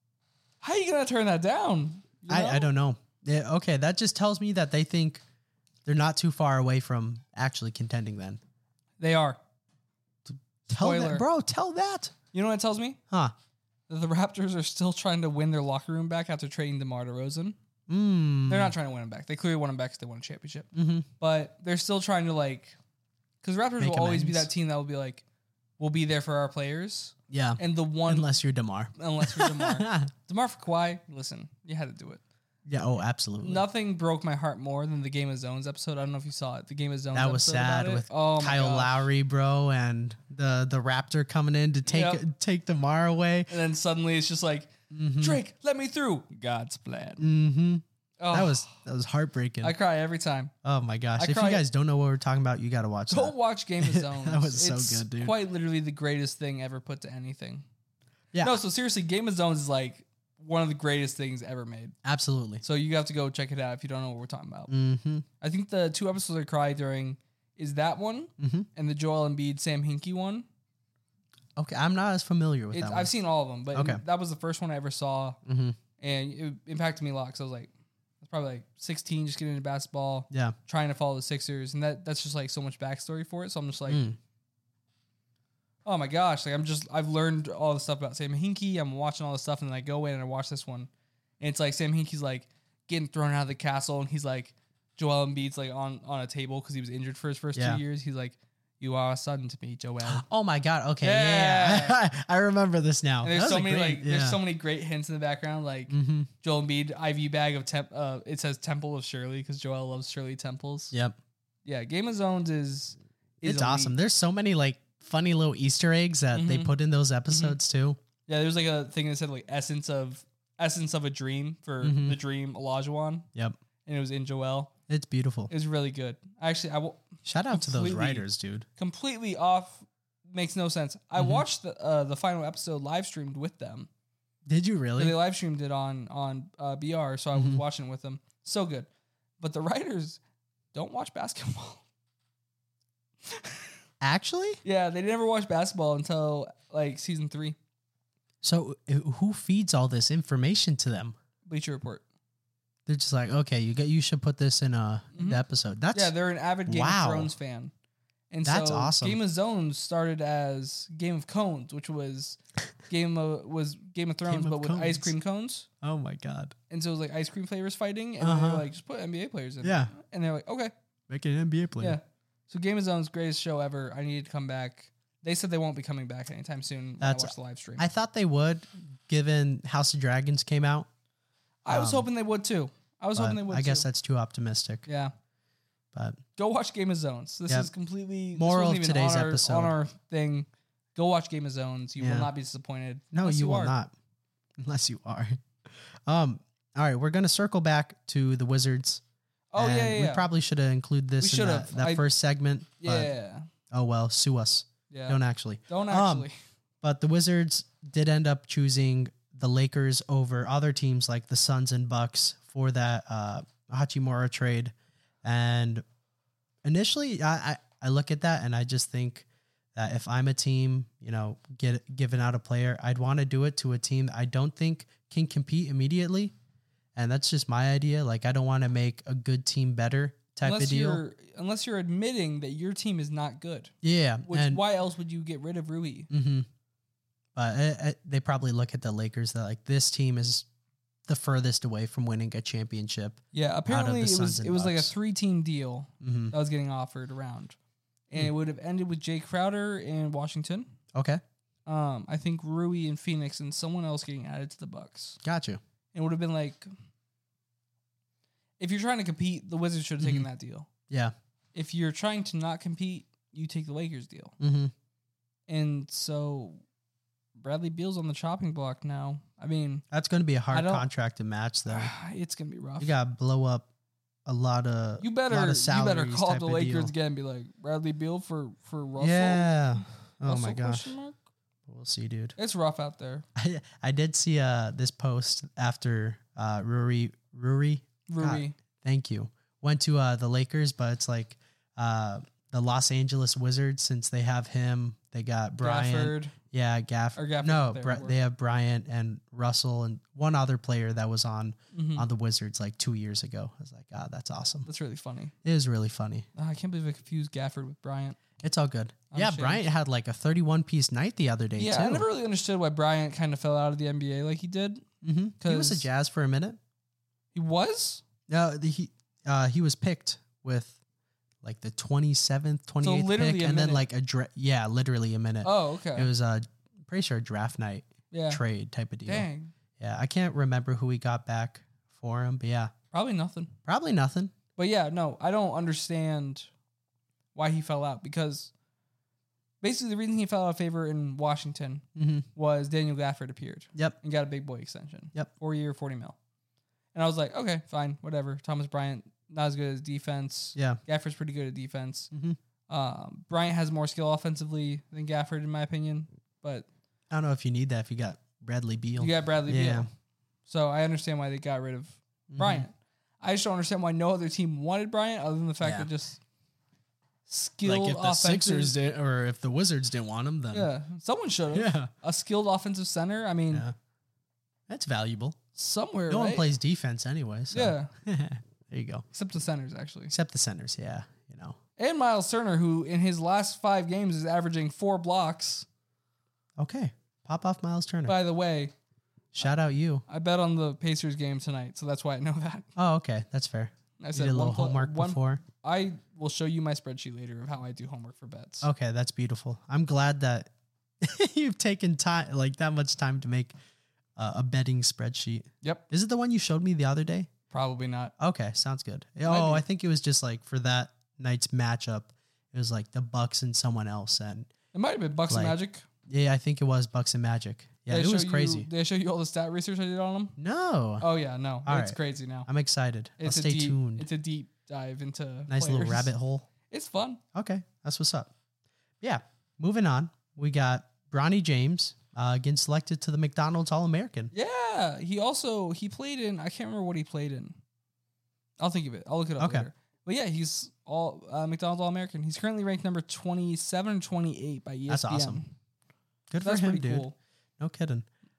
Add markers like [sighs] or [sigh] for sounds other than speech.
How are you gonna turn that down? You know? I, I don't know. Yeah, okay, that just tells me that they think they're not too far away from actually contending. Then They are. tell Spoiler. that, bro. Tell that, You know what it tells me? huh? That the [laughs] Raptors are still trying to win their locker room back after trading DeMar DeRozan. Mm. They're not trying to win him back. They clearly won him back because they won a championship. Mhm. But they're still trying to like, because Raptors Make will always be amends. that team that will be like, we'll be there for our players. Yeah, And the one unless you're Demar. unless for [laughs] DeMar, DeMar for Kawhi. Listen, you had to do it. yeah. Oh, absolutely. Nothing broke my heart more than the Game of Zones episode. I don't know if you saw it. The Game of Zones. That was episode about sad it. with oh my Kyle gosh. Lowry, bro, and the the Raptor coming in to take Yep. take Demar away. And then suddenly it's just like, Mhm. Drake, let me through. God's plan. Mm-hmm. Oh, That was that was heartbreaking. I cry [laughs] every time. oh my gosh! I if cried- you guys don't know what we're talking about, you got to [laughs] watch. Go that. watch Game of Zones. [laughs] That was so It's good, dude. Quite literally the greatest thing ever put to anything. Yeah. No, so seriously, Game of Zones is like one of the greatest things ever made. Absolutely. So you have to go check it out if you don't know what we're talking about. Mm-hmm. I think the two episodes I cried during is that one Mhm. and the Joel Embiid Sam Hinkie one. Okay, I'm not as familiar with It's, that one. I've seen all of them, but Okay. that was the first one I ever saw, Mhm. and it impacted me a lot because I was like, I was probably like 16, just getting into basketball. Yeah. trying to follow the Sixers, and that that's just like so much backstory for it. So I'm just like, Mm. oh my gosh, like I'm just I've learned all the stuff about Sam Hinkie. I'm watching all the stuff, and then I go in and I watch this one, and it's like Sam Hinkie's like getting thrown out of the castle, and he's like Joel Embiid's like on on a table because he was injured for his first Yeah. two years. He's like, you are a son to [gasps] me, Joel. Oh my god. Okay. Yeah. [laughs] I remember this now. And there's That so was a many great- like there's so many great hints in the background like Mhm. Joel Embiid IV bag of temp uh, it says Temple of Shirley because Joel loves Shirley temples Yep. yeah Game of Zones is, is It's elite. awesome. There's so many like funny little Easter eggs that they Mhm. put in those episodes too. Yeah, there's like a thing that said like essence of essence of a dream for Mhm. the dream Olajuwon, Yep. and it was in Joel. It's beautiful. It was really good. Actually, I w- Shout out to those Completely. writers, dude. completely off makes no sense. I Mhm. watched the uh, the final episode live streamed with them. Did you They really? live streamed it on on uh, BR, so I was Mhm. watching it with them. So good, but the writers don't watch basketball. Actually? yeah, they never watched basketball until like season three, So uh, who feeds all this information to them? Bleacher Report. They're just like, okay, you get you should put this in a Mhm. the episode. That's yeah, they're an avid Game Wow. of Thrones fan. And That's so awesome. Game of Zones started as Game of Cones, [laughs] which was Game of was Game of Thrones, of but with Cones. ice cream cones. oh my god. And so it was like ice cream flavors fighting, and they Uh-huh. were like, just put NBA players in. Yeah. And they're like, okay, Make it an NBA yeah. So Game of Zones, greatest show ever. I needed to come back. They said they won't be coming back anytime soon. When That's- I watched the live stream. I thought they would, given House of Dragons came out. I was um, hoping they would too. I was but hoping they would. I guess too. that's too optimistic. yeah. But Go watch Game of Zones. This Yep. is completely this Moral wasn't of even today's on our, episode. on our thing. Go watch Game of Zones. You Yeah. [laughs] will not be disappointed. no, Unless you, will are. not, unless you are. Um, All right, we're gonna circle back to the Wizards. Oh and yeah, yeah. We yeah. probably should have included We this in should've. that, that I- first segment. yeah, But, oh well, sue us. yeah. Don't actually. Don't um, actually. But the Wizards did end up choosing the Lakers over other teams like the Suns and Bucks for that uh, Hachimura trade. And initially, I, I, I look at that and I just think that if I'm a team, you know, get giving out a player, I'd want to do it to a team that I don't think can compete immediately. And that's just my idea. Like, I don't want to make a good team better [laughs] type unless of deal. you're unless you're admitting that your team is not good. Yeah. Which and- why else would you get rid of Rui? Mm-hmm. But uh, uh, they probably look at the Lakers. They're like, this team is the furthest away from winning a championship. Yeah, apparently it Suns was and it was like a Bucks. three team deal Mm-hmm. that was getting offered around, and Hmm. it would have ended with Jay Crowder in Washington. Okay, Um, I think Rui in Phoenix and someone else getting added to the Bucks. got you. It would have been like, if you're trying to compete, the Wizards should have Mm-hmm. taken that deal. Yeah. If you're trying to not compete, you take the Lakers deal. Mm-hmm. And so, Bradley Beal's on the chopping block now. I mean, That's going to be a hard don't- contract to match, though. [sighs] it's gonna be rough. You got to blow up a lot of. You better lot of you better salaries call type the of Lakers deal. again and be like Bradley Beal for for Russell. Yeah. Oh Russell, my gosh. question mark? We'll see, dude. [laughs] It's rough out there. I, I did see uh this post after uh Ruri Ruri Ruby. Thank you. Went to uh, the Lakers, but it's like uh, the Los Angeles Wizards since they have him. They got Bryant. Bradford. Yeah, Gaff. Or Gafford's no, not there Bra- anymore. they have Bryant and Russell and one other player that was on Mhm. on the Wizards like two years ago. I was like, ah, that's awesome. That's really funny. It was really funny. Ah, I can't believe I confused Gafford with Bryant. It's all good. I'm yeah, ashamed. Bryant had like a 31 piece night the other day Yeah, too. I never really understood why Bryant kind of fell out of the NBA like he did. hmm He was a 'cause- Jazz for a minute. He was No, the, he uh, he was picked with like the 27th, 28th literally pick, a and then minute. like a dra- yeah, literally a minute. Oh, okay. It was uh, pretty sure a draft night yeah. trade type of deal. Dang. Yeah, I can't remember who we got back for him, but yeah, Probably nothing. probably nothing. But yeah, no, I don't understand why he fell out because basically the reason he fell out of favor in Washington Mm-hmm. was Daniel Gafford appeared. Yep. and got a big boy extension. Yep. Four year, 40 mil. And I was like, okay, fine, whatever. Thomas Bryant, not as good as defense. Yeah. Gafford's pretty good at defense. Mhm. Um, Bryant has more skill offensively than Gafford, in my opinion. But I don't know if you need that if you got Bradley Beal. you got Bradley Yeah. Beal. So I understand why they got rid of Mhm. Bryant. I just don't understand why no other team wanted Bryant other than the fact Yeah. that just skilled Like if the offensive. Sixers did, or if the Wizards didn't want him, then yeah, Mm-hmm. someone should [laughs] have. yeah, A skilled offensive center. I mean, Yeah. that's valuable. somewhere. No one right? plays defense anyway. So. Yeah, [laughs] there you go. except the centers actually. Except the centers. Yeah, you know. And Miles Turner, who in his last five games is averaging four blocks. Okay. Pop off Miles Turner. By the way, Shout out you. I bet on the Pacers game tonight, so that's why I know [laughs] that. Oh, okay. That's fair. I You did a little one pl- homework one- before. I will show you my spreadsheet later of how I do homework for bets. Okay, that's beautiful. I'm glad that [laughs] you've taken time, like that much time to make uh, a betting spreadsheet. Yep, Is it the one you showed me the other day? probably not. Okay, sounds good. Might Oh, be. I think it was just like for that night's matchup. It was like the Bucks and someone else, and It might have been Bucks Like, and Magic. yeah, I think it was Bucks and Magic. Yeah, Did I it was show you- crazy. Did I show you all the stat research I did on them? no, Oh yeah, no, All it's right. crazy now. I'm excited. I'll It's a stay deep, tuned. It's a deep dive into nice little players. rabbit [laughs] hole. It's fun. Okay, that's what's up. Yeah, moving on. We got Bronny James uh, getting selected to the McDonald's All American. Yeah, he also he played in. I can't remember what he played in. I'll think of it. I'll look it up Okay. later. But yeah, he's all uh, McDonald's All American. He's currently ranked number 27 and 28 by E ESPN. That's awesome. Good for That's him, pretty dude. cool. No kidding.